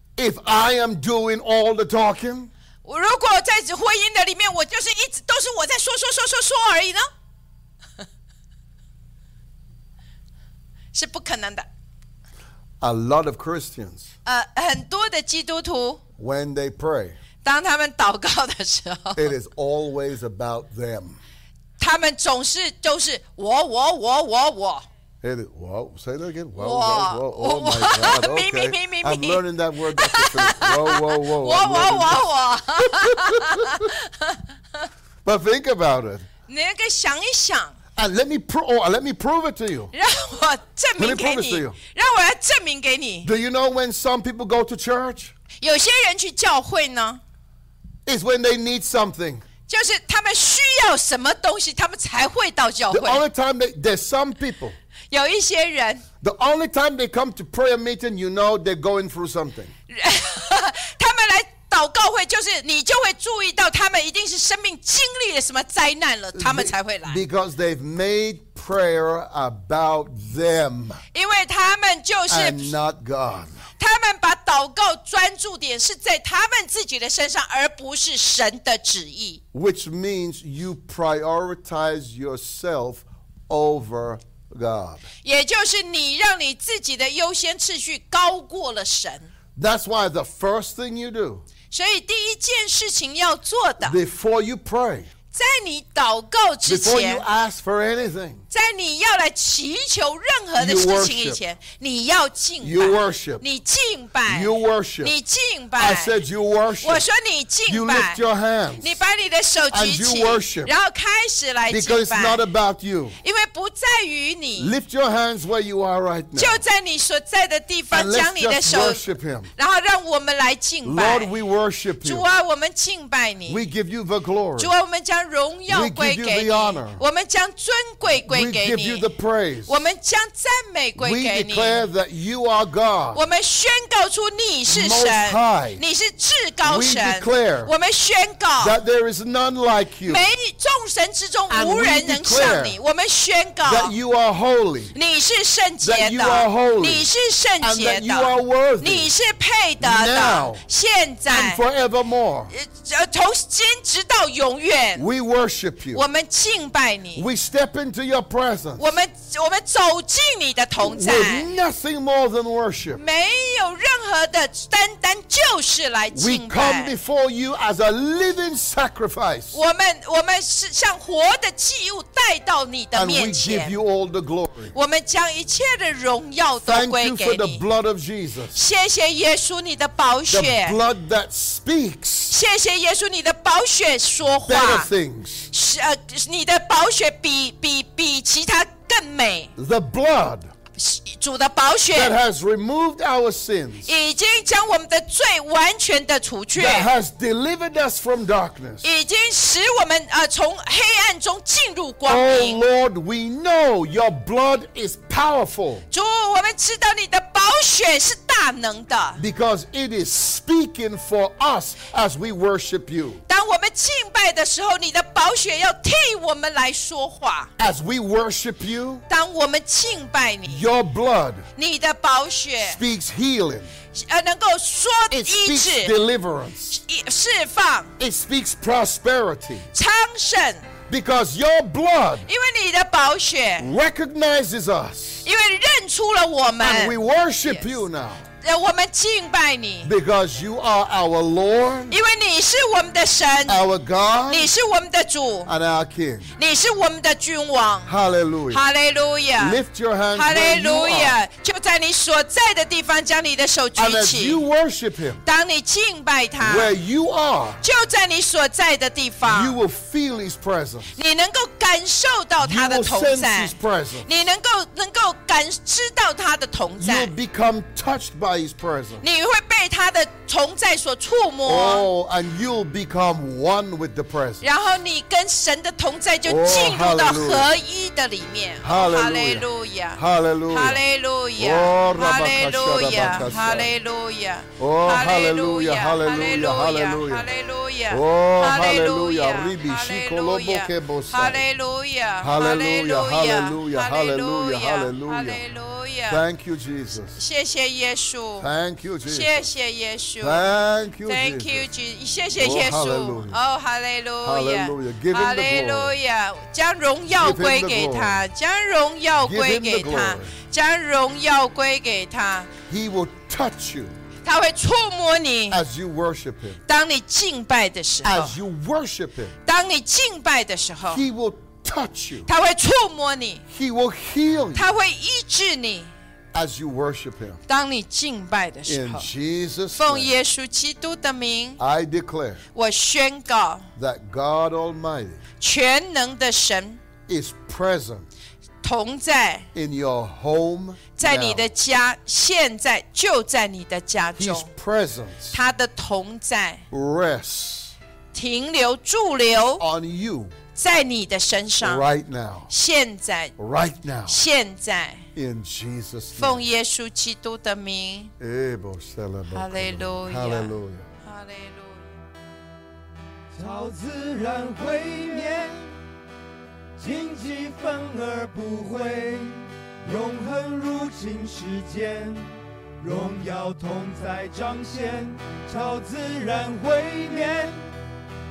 if I am doing all the talking? 我如果在婚姻的里面，我就是一直都是我在说说说说说而已呢， 是不可能的。 A lot of Christians, 呃，很多的基督徒， when they pray, 当他们祷告的时候， it is always about them. 他们总是都是我我我我我， It is, whoa, say that again. Whoa, Whoa. whoa, whoa. Oh my Whoa. God. Me, me, Okay. me, me, I'm me. learning that word. Dr. Phillips. Whoa, whoa, whoa. 我 I'm 我 learning that. 我我。 But think about it. 你那个想一想， And let me pro- oh, let me prove it to you. 让我证明给 Let me promise 你 to you.，让我来证明给你。 Do you know when some people go to church? 有些人去教会呢， It's when they need something. 就是他们需要什么东西，他们才会到教 The 会。 only time they, there's some people. 有一些人， The only time they come to prayer meeting, you know they're going through something. 他们来祷告会，就是你就会注意到，他们一定是生命经历了什么灾难了，嗯他们才会来， Because they've made prayer about them 因为他们就是 and not God. 他们把祷告专注点是在他们自己的身上，而不是神的旨意。 Which means you prioritize yourself over God. 也就是你让你自己的优先次序高过了神， That's why the first thing you do 所以第一件事情要做的， before you pray, 在你祷告之 before you 前， ask for anything, 在你要来祈求任何的 You 事情 worship. 以前，你要敬 you 拜， worship. 你敬拜 You，worship. 你敬 I 拜。 said you 我 worship. 说你 You 敬 lift 拜， your hands 你把你的手举 And 起 you worship.，然后开始来敬 because it's 拜 not，about you. 因为不在于你， Lift your hands where you are right now. 就在你所在的地 And 方，将 let's 你的 just 手， worship him. 然后让我们来敬拜 Lord,。we worship 主 you. 啊，我们敬拜你。 We give you the glory. 主啊，我们将荣 We 耀 give 归 you 给 the 你 honor.，我们将尊贵归 We 给 give you 你 the，praise. 我们将赞美归 We 给你。 declare that you are God. 我们宣告出你是 Most 神 high.，你是至高 We 神 declare。我们宣告， That there is none like you. 没众神之中 And 无 we 人能像 declare 你。我们宣告， that you are holy, 你是圣洁 that you are 的， holy, 你是圣 and 洁 that you are 的， worthy 你是配得的 Now。现 and 在， forevermore. 呃呃，从今直到永远， We worship you. 我们敬拜你， We step into your presence 我们我们走进你的同在， with nothing more than worship. 没有任何的单单就是来 We 敬 come 拜。 before you as a living sacrifice 我们我们是像活的祭物带到你的 and 面 we give 前， you all the glory. 我们将一切的荣耀都 Thank 归 you 给 for the 你。 blood of Jesus, 谢谢耶稣你的宝 the 血， blood that speaks 谢谢耶稣你的宝血说 better 话， things, 是呃，你的宝血比比比其他更美。 the blood 是主的宝 that 血 has removed our sins, 已经将我们的罪完全的除去， that has delivered us from darkness. 已经使我们呃从黑暗中进入光 Oh 明。 Lord, we know your blood is powerful 主，我们知道你的宝血是大能的。 because it is speaking for us as we worship you. 当我们敬拜的时候，你的宝血要替我们来说话。 As we worship you, 当我们敬拜你， your blood 你的宝血 speaks healing, 呃能够说 it 医 speaks 治、 deliverance, 医释放、 it speaks prosperity 昌盛， because your blood 因为你的宝血， recognizes us. 因为认出了我 And 们 we。worship Yes. you now 呃，我们敬拜你， because you are our Lord, 因为你是我们的神， our God, 你是我们的主， and our King. 你是我们的君王。 Hallelujah. 哈利路亚， Lift your hands. 哈利 where 路 you are. 亚！就在你所在的地方，将你的手举 And as 起 you。worship Him, 当你敬拜他， where you are, 就在你所在的地 you 方， will feel His presence. 你能够感受到 You 他的 will 同 sense 在 His，presence. 你能够能够感知到他的同 You'll 在， become touched by His presence. 你会被他的同在所触摸， Oh, and you'll become one with the presence. 然后你跟神的同在就哦进入到 Hallelujah 合一的里面。 Hallelujah 路亚，哈 Hallelujah. 利路亚，哦哈利 Rabakasha，路亚， Rabakasha 哈利路亚，哦哈利 Oh, Hallelujah，哈利路 Hallelujah，亚， Hallelujah 哈利路亚，哦哈利 Hallelujah，哈利 Ribi 路 Shikolobo 亚， Kebosai 哈利路亚， Hallelujah，哈利 Hallelujah，哈利路 Hallelujah，亚，哈 Hallelujah 利路亚， Thank you, Jesus. 谢谢耶稣， Thank you, 谢 Jesus. 谢耶稣。 Thank you, Thank you, Jesus. Jesus，谢谢 Oh, 耶稣。 hallelujah. 哦，哈利路亚 Hallelujah. Give him the，glory. 哈利路亚，将荣耀 Give him the 归给他，将荣耀 Give him 归给 the 他 glory.，将荣耀归给他。 He will touch you 他会触摸你， as you worship Him. 当你敬拜的时候， As you worship Him, 当你敬拜的时候， He will touch you. 他会触摸你， He will heal you 他会医治你。 as you worship Him. 当你敬拜的时 In 候， Jesus' 奉 name, 耶稣基督的名， I declare 我宣告， that God Almighty 全能的神 is present 同在。 in your home. 在你 Now. 的家，现在就在你的家 His 中， presence 他的同在 rests 停留驻留 on you 在你的身上。Oh. right now. 现在， Right now. 现在， In Jesus' 奉 name. Eh, 耶稣基督的名， Ebo shalabo. Hallelujah. Hallelujah. 哈利路亚。超自然毁灭，荆棘反而不会，永恒入侵世间，荣耀同在彰显，超自然毁灭，